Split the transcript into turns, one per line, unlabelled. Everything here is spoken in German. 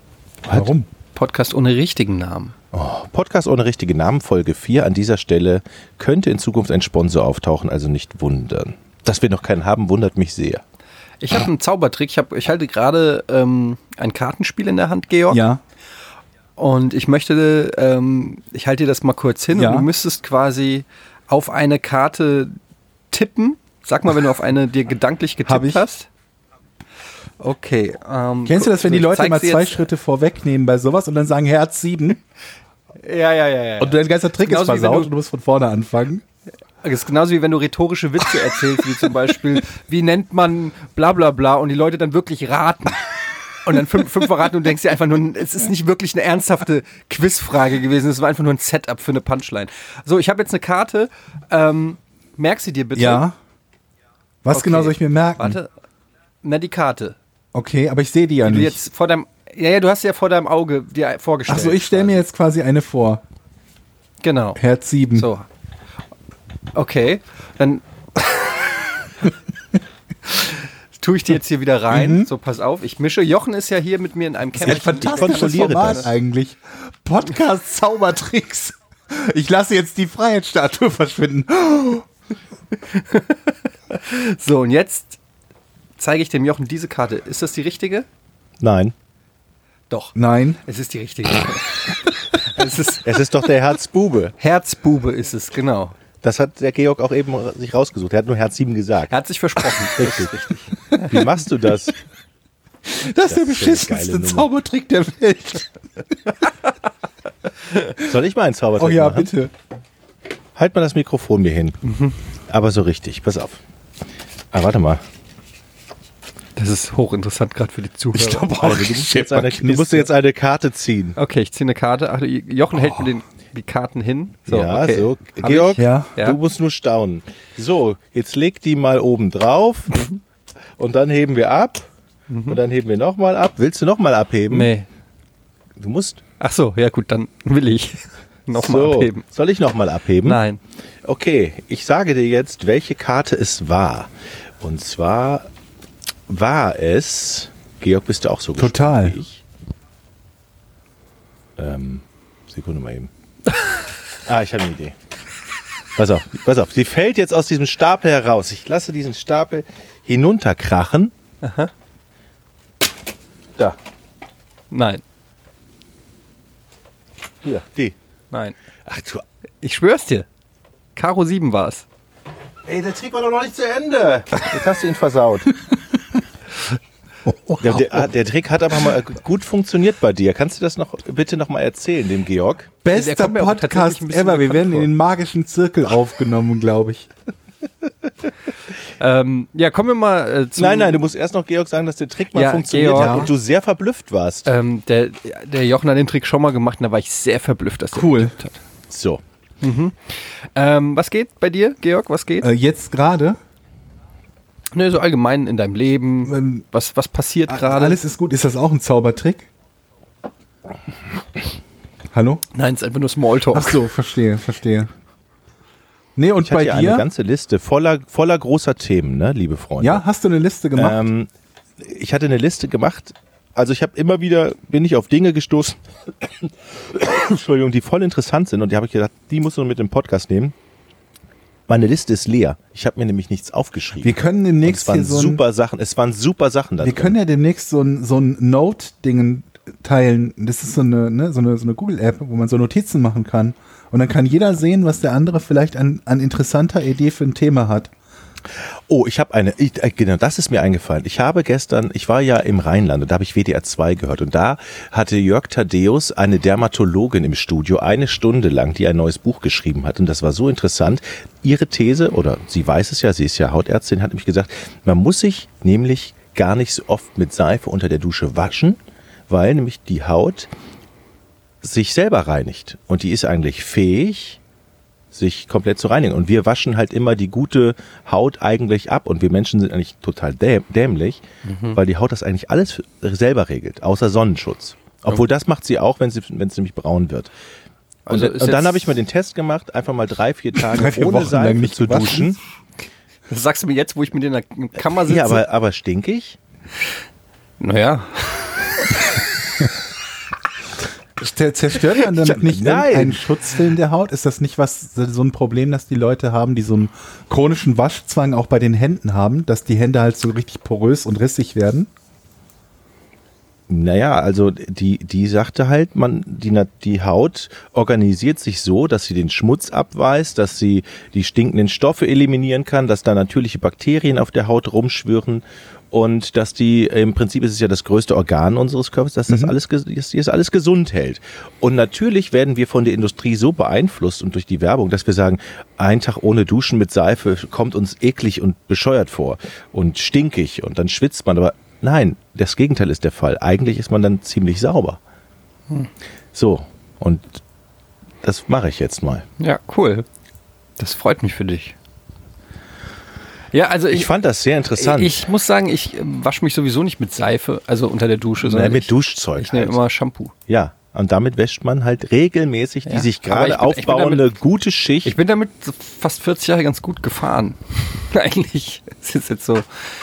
Warum?
Podcast ohne richtigen Namen.
Oh, Podcast ohne richtige Namen Folge 4. An dieser Stelle könnte in Zukunft ein Sponsor auftauchen, also nicht wundern. Dass wir noch keinen haben, wundert mich sehr.
Ich
Ah.
habe einen Zaubertrick. Ich, hab, ich halte gerade ähm, ein Kartenspiel in der Hand, Georg.
Ja,
Und ich möchte, ähm, ich halte dir das mal kurz hin
Ja.
und du müsstest quasi auf eine Karte tippen. Sag mal, wenn du auf eine dir gedanklich
Hab
getippt
ich.
hast. Okay. Ähm,
Kennst du das, wenn die
ich
Leute
zeig
immer
sie
zwei
jetzt-
Schritte vorwegnehmen bei sowas und dann sagen Herz 7
Ja, ja, ja, ja.
und dein ganzer Trick
Genau
Genauso wie
ist
wenn
versaut
du-
und du musst von vorne anfangen?
Das ist genauso wie wenn du rhetorische Witze erzählst, wie zum Beispiel, wie nennt man bla bla bla und die Leute dann wirklich raten. Und dann fünf, fünf raten und denkst dir einfach nur, es ist nicht wirklich eine ernsthafte Quizfrage gewesen, es war einfach nur ein Setup für eine Punchline. So, ich habe jetzt eine Karte, ähm, merk sie dir bitte.
Was
Okay.
genau soll ich mir merken?
Warte. Na, die Karte.
Okay, aber ich sehe die ja
Die du
nicht.
jetzt vor deinem, ja, ja, du hast sie ja vor deinem Auge dir vorgestellt.
Achso, ich stelle mir jetzt quasi eine vor.
Genau.
Herz 7.
So. Okay, dann tue ich die jetzt hier wieder rein. So, pass auf, ich mische. Jochen Mhm. ist ja hier mit mir in einem
Ein
Kämmerchen.
fantastisches
kontrolliere
Format
das.
eigentlich. Podcast Zaubertricks. Ich lasse jetzt die Freiheitsstatue verschwinden.
So, und jetzt zeige ich dem Jochen diese Karte. Ist das die richtige?
Nein.
Doch,
Nein.
es ist die richtige. es ist
Es ist doch der Herzbube.
Herzbube ist es, genau.
Das hat der Georg auch eben sich rausgesucht. Er hat nur Herz 7 gesagt.
Er hat sich versprochen.
Richtig. Wie machst du das?
Das ist der
ist ja eine geile
beschissenste
Nummer.
Zaubertrick der Welt.
Soll ich mal einen Zaubertrick
Oh ja,
machen?
bitte. Mhm.
Halt mal das Mikrofon mir hin. Aber so richtig. Pass auf. Ah, warte mal.
Das ist hochinteressant gerade für die Zuhörer.
auch.
Du musst, jetzt eine, du musst jetzt eine Karte ziehen.
Okay, ich ziehe eine Karte. Ach, Jochen hält mir den, die Karten hin. Oh. So,
ja,
okay.
so.
Hab
Georg,
ich?
Ja.
Ja.
du musst nur staunen. So, jetzt leg die mal oben drauf und dann heben wir ab.
Mhm.
Und dann heben wir nochmal ab. Willst du nochmal abheben?
Nee.
Du musst.
Ach so, ja gut, dann will ich nochmal
so. Hm?
abheben.
Soll ich nochmal abheben?
Nein.
Okay, ich sage dir jetzt, welche Karte es war. Und zwar war es. Georg, bist du auch so gespannt
Total.
wie ich? Ähm, Sekunde mal eben. ah, ich habe eine Idee. Pass auf, pass auf. Sie fällt jetzt aus diesem Stapel heraus. Ich lasse diesen Stapel hinunterkrachen. Da,
Nein.
hier, die.
Nein.
Ach du.
Ich schwör's dir. Karo 7 war's.
Ey, der Trick war doch noch nicht zu Ende. Jetzt hast du ihn versaut. Der, der, der Trick hat aber mal gut funktioniert bei dir. Kannst du das noch bitte noch mal erzählen, dem Georg?
Also Der
Bester
kommt mir auch tatsächlich
Podcast
ein bisschen
ever. Wir
bekannt
werden in
vor.
den magischen Zirkel aufgenommen, glaube ich.
Ähm, ja, kommen wir mal äh, zu.
Nein, nein, du musst erst noch Georg sagen, dass der Trick mal
Ja,
funktioniert
Georg.
hat und du sehr verblüfft warst.
Äh,
Ähm, der, der Jochen hat den Trick schon mal gemacht und da war ich sehr verblüfft, dass der
Cool.
geklappt hat.
So.
Ähm, was geht bei dir, Georg? Was geht?
Äh, jetzt gerade.
Nö, so allgemein in deinem Leben.
Ähm,
was, was passiert gerade?
Alles ist gut. Ist das auch ein Zaubertrick? Hallo?
Nein, es ist einfach nur Smalltalk.
Ach so, verstehe, verstehe. Nee, und
Ich hatte
bei
ja eine
dir?
ganze Liste voller, voller großer Themen, ne, liebe Freunde.
Ja, hast du eine Liste gemacht?
Ähm, ich hatte eine Liste gemacht. Also ich habe immer wieder, bin ich auf Dinge gestoßen, Entschuldigung, die voll interessant sind und die habe ich gedacht, die muss man mit dem Podcast nehmen. Meine Liste ist leer. Ich habe mir nämlich nichts aufgeschrieben.
wir können
Und es
demnächst
waren
hier so ein,
super Sachen. Es waren super Sachen da
wir
drin.
können ja demnächst so ein, so ein Note-Dingen teilen. Das ist so eine, ne, so eine, so eine Google-App, wo man so Notizen machen kann. Und dann kann jeder sehen, was der andere vielleicht an, an interessanter Idee für ein Thema hat.
Oh, ich habe eine. Ich, äh, genau, das ist mir eingefallen. Ich habe gestern, ich war ja im Rheinland und da habe ich WDR 2 gehört und da hatte Jörg Thaddeus eine Dermatologin im Studio eine Stunde lang, die ein neues Buch geschrieben hat und das war so interessant. Ihre These oder sie weiß es ja, sie ist ja Hautärztin, hat nämlich gesagt, man muss sich nämlich gar nicht so oft mit Seife unter der Dusche waschen, weil nämlich die Haut sich selber reinigt und die ist eigentlich fähig sich komplett zu reinigen. Und wir waschen halt immer die gute Haut eigentlich ab. Und wir Menschen sind eigentlich total däm dämlich, weil die Haut das eigentlich alles selber regelt, außer Sonnenschutz. Obwohl das macht sie auch, wenn sie wenn es nämlich braun wird. Und,
Also ist
und dann
jetzt-
habe ich mal den Test gemacht, einfach mal drei, vier Tage
Drei, vier
ohne
Wochen lang
Seife
nicht
zu
gewaschen.
duschen.
Das sagst du mir jetzt, wo ich mit dir in der Kammer sitze.
Ja, aber, aber stinkig?
naja.
Zer- Zerstört man damit nicht
Nein.
einen Schutzfilm der Haut? Ist das nicht was so ein Problem, dass die Leute haben, die so einen chronischen Waschzwang auch bei den Händen haben, dass die Hände halt so richtig porös und rissig werden?
Naja, also die, die sagte halt, man, die, Na- die Haut organisiert sich so, dass sie den Schmutz abweist, dass sie die stinkenden Stoffe eliminieren kann, dass da natürliche Bakterien auf der Haut rumschwirren und dass die, im Prinzip ist es ja das größte Organ unseres Körpers, dass das alles, ges- dass die das alles gesund hält. Und natürlich werden wir von der Industrie so beeinflusst und durch die Werbung, dass wir sagen, ein Tag ohne Duschen mit Seife kommt uns eklig und bescheuert vor und stinkig und dann schwitzt man, aber Nein, das Gegenteil ist der Fall. Eigentlich ist man dann ziemlich sauber.
Hm.
So, und das mache ich jetzt mal.
Ja, cool. Das freut mich für dich. Ja, also ich,
Ich fand das sehr interessant.
ich muss sagen, ich äh, wasche mich sowieso nicht mit Seife, also unter der Dusche, sondern
Nein, mit
ich,
Duschzeug.
ich nehme
halt.
immer Shampoo.
ja, und damit wäscht man halt regelmäßig die
Ja,
sich
aber ich
gerade
bin- ich bin
aufbauende gute Schicht.
Ich bin damit so fast 40 Jahre ganz gut gefahren. Eigentlich. Es ist jetzt so. Ich